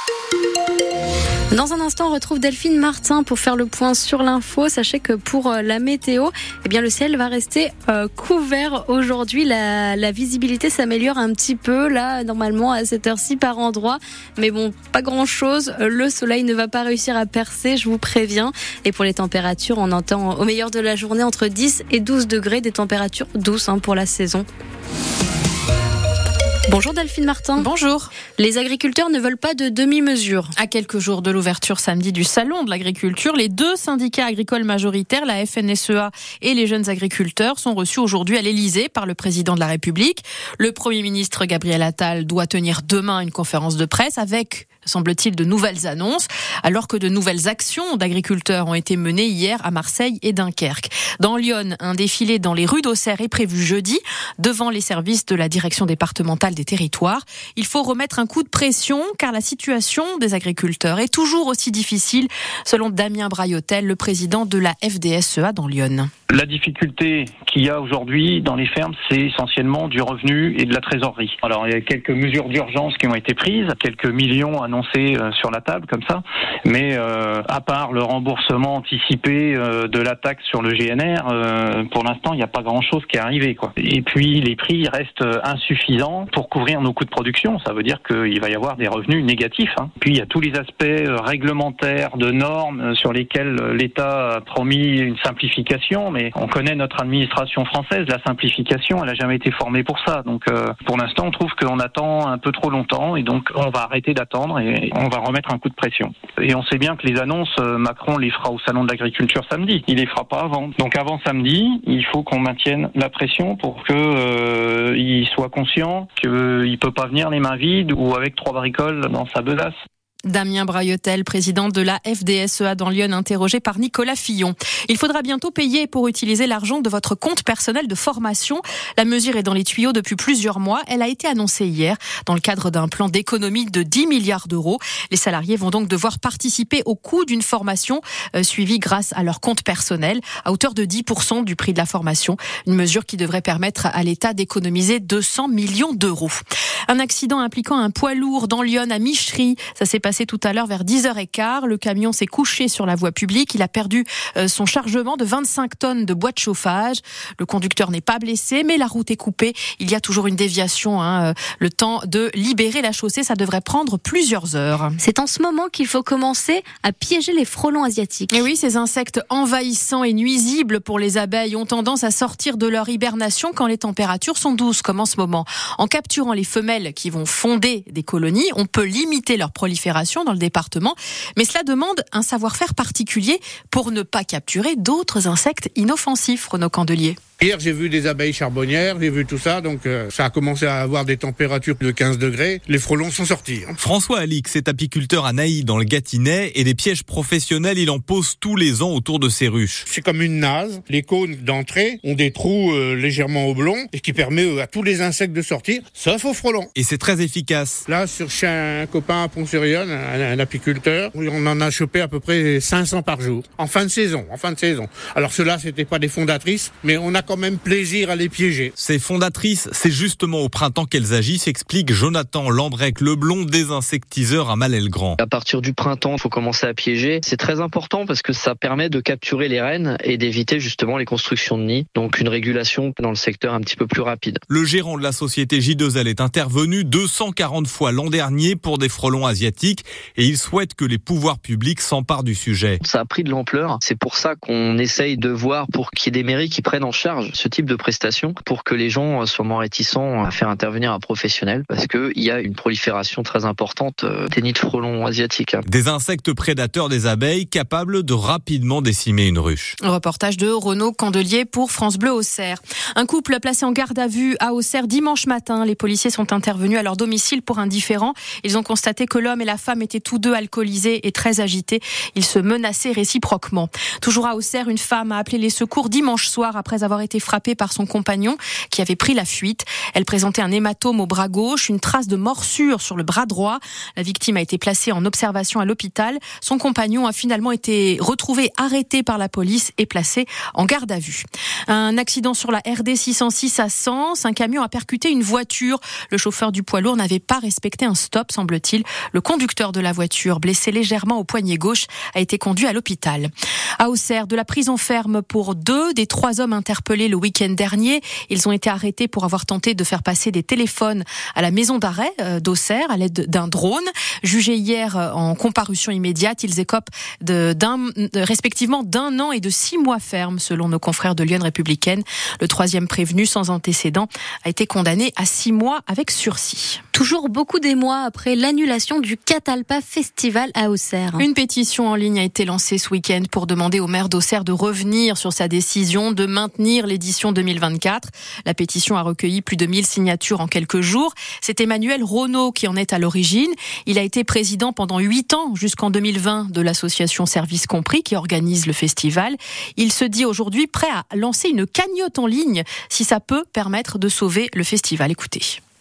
Dans un instant, on retrouve Delphine Martin pour faire le point sur l'info. Sachez que pour euh, la météo, eh bien, le ciel va rester euh, couvert aujourd'hui. La, la visibilité s'améliore un petit peu, là, normalement, à cette heure-ci par endroit. Mais bon, pas grand-chose. Le soleil ne va pas réussir à percer, je vous préviens. Et pour les températures, on entend au meilleur de la journée entre 10 et 12 degrés, des températures douces hein, pour la saison. Bonjour Delphine Martin. Bonjour. Les agriculteurs ne veulent pas de demi-mesure. À quelques jours de l'ouverture samedi du Salon de l'agriculture, les deux syndicats agricoles majoritaires, la FNSEA et les jeunes agriculteurs, sont reçus aujourd'hui à l'Elysée par le président de la République. Le Premier ministre Gabriel Attal doit tenir demain une conférence de presse avec semble-t-il, de nouvelles annonces, alors que de nouvelles actions d'agriculteurs ont été menées hier à Marseille et Dunkerque. Dans Lyon, un défilé dans les rues d'Auxerre est prévu jeudi, devant les services de la direction départementale des territoires. Il faut remettre un coup de pression, car la situation des agriculteurs est toujours aussi difficile, selon Damien Braillotel, le président de la FDSEA dans Lyon. La difficulté qu'il y a aujourd'hui dans les fermes, c'est essentiellement du revenu et de la trésorerie. Alors, il y a quelques mesures d'urgence qui ont été prises, quelques millions annoncés euh, sur la table comme ça, mais euh, à part le remboursement anticipé euh, de la taxe sur le GNR, pour l'instant, il n'y a pas grand-chose qui est arrivé. Quoi. Et puis, les prix restent insuffisants pour couvrir nos coûts de production. Ça veut dire qu'il va y avoir des revenus négatifs. Hein. Puis, il y a tous les aspects réglementaires, de normes sur lesquels l'État a promis une simplification, mais on connaît notre administration française, la simplification, elle n'a jamais été formée pour ça. Donc pour l'instant, on trouve qu'on attend un peu trop longtemps et donc on va arrêter d'attendre on va remettre un coup de pression. Et on sait bien que les annonces, euh, Macron les fera au salon de l'agriculture samedi. Il les fera pas avant. Donc avant samedi, il faut qu'on maintienne la pression pour que euh, il soit conscient qu'il peut pas venir les mains vides ou avec trois bricoles dans sa besace. Damien Braillotel, président de la FDSEA dans Lyon, interrogé par Nicolas Fillon. Il faudra bientôt payer pour utiliser l'argent de votre compte personnel de formation. La mesure est dans les tuyaux depuis plusieurs mois. Elle a été annoncée hier dans le cadre d'un plan d'économie de 10 milliards d'euros. Les salariés vont donc devoir participer au coût d'une formation euh, suivie grâce à leur compte personnel à hauteur de 10% du prix de la formation. Une mesure qui devrait permettre à l'État d'économiser 200 millions d'euros. Un accident impliquant un poids lourd dans Lyon à Michery. Ça s'est passé tout à l'heure vers 10h15. Le camion s'est couché sur la voie publique. Il a perdu euh, son chargement de 25 tonnes de bois de chauffage. Le conducteur n'est pas blessé, mais la route est coupée. Il y a toujours une déviation. Hein. Euh, le temps de libérer la chaussée, ça devrait prendre plusieurs heures. C'est en ce moment qu'il faut commencer à piéger les frelons asiatiques. Et oui, ces insectes envahissants et nuisibles pour les abeilles ont tendance à sortir de leur hibernation quand les températures sont douces, comme en ce moment. En capturant les femelles qui vont fonder des colonies, on peut limiter leur prolifération dans le département, mais cela demande un savoir-faire particulier pour ne pas capturer d'autres insectes inoffensifs, Renaud Candelier. Hier, j'ai vu des abeilles charbonnières, j'ai vu tout ça, donc euh, ça a commencé à avoir des températures de 15 degrés. Les frelons sont sortis. hein. François Alix est apiculteur à Naï dans le Gâtinais et des pièges professionnels, il en pose tous les ans autour de ses ruches. C'est comme une nase. Les cônes d'entrée ont des trous euh, légèrement oblongs et qui permet euh, à tous les insectes de sortir, sauf aux frelons. Et c'est très efficace. Là, sur chez un copain à Pont-sur-Yonne, un, un apiculteur, on en a chopé à peu près 500 par jour. En fin de saison, en fin de saison. Alors ceux-là, c'était pas des fondatrices, mais on a quand même plaisir à les piéger. Ces fondatrices, c'est justement au printemps qu'elles agissent, explique Jonathan Lambrec-Leblond, désinsectiseur à Malais-le-Grand. À partir du printemps, il faut commencer à piéger. C'est très important parce que ça permet de capturer les rennes et d'éviter justement les constructions de nids. Donc une régulation dans le secteur un petit peu plus rapide. Le gérant de la société J2L est intervenu 240 fois l'an dernier pour des frelons asiatiques et il souhaite que les pouvoirs publics s'emparent du sujet. Ça a pris de l'ampleur. C'est pour ça qu'on essaye de voir pour qu'il y ait des mairies qui prennent en charge ce type de prestations pour que les gens soient moins réticents à faire intervenir un professionnel parce qu'il y a une prolifération très importante euh, des nids de frelons asiatiques. Des insectes prédateurs des abeilles capables de rapidement décimer une ruche. Reportage de Renaud Candelier pour France Bleu Auxerre. Un couple placé en garde à vue à Auxerre dimanche matin. Les policiers sont intervenus à leur domicile pour un différend. Ils ont constaté que l'homme et la femme étaient tous deux alcoolisés et très agités. Ils se menaçaient réciproquement. Toujours à Auxerre, une femme a appelé les secours dimanche soir après avoir été été frappée par son compagnon qui avait pris la fuite. Elle présentait un hématome au bras gauche, une trace de morsure sur le bras droit. La victime a été placée en observation à l'hôpital. Son compagnon a finalement été retrouvé arrêté par la police et placé en garde à vue. Un accident sur la RD 606 à Sens. Un camion a percuté une voiture. Le chauffeur du poids lourd n'avait pas respecté un stop, semble-t-il. Le conducteur de la voiture, blessé légèrement au poignet gauche, a été conduit à l'hôpital. À Auxerre, de la prison ferme pour deux des trois hommes interpellés le week-end dernier. Ils ont été arrêtés pour avoir tenté de faire passer des téléphones à la maison d'arrêt euh, d'Auxerre à l'aide d'un drone. Jugés hier euh, en comparution immédiate, ils écopent de, respectivement d'un an et de six mois ferme, selon nos confrères de Lyon républicaine. Le troisième prévenu, sans antécédent, a été condamné à six mois avec sursis. Toujours beaucoup d'émois après l'annulation du Catalpa Festival à Auxerre. Une pétition en ligne a été lancée ce week-end pour demander au maire d'Auxerre de revenir sur sa décision de maintenir l'édition 2024. La pétition a recueilli plus de 1000 signatures en quelques jours. C'est Emmanuel Renault qui en est à l'origine. Il a été président pendant huit ans jusqu'en 2020 de l'association Service Compris qui organise le festival. Il se dit aujourd'hui prêt à lancer une cagnotte en ligne si ça peut permettre de sauver le festival. Écoutez.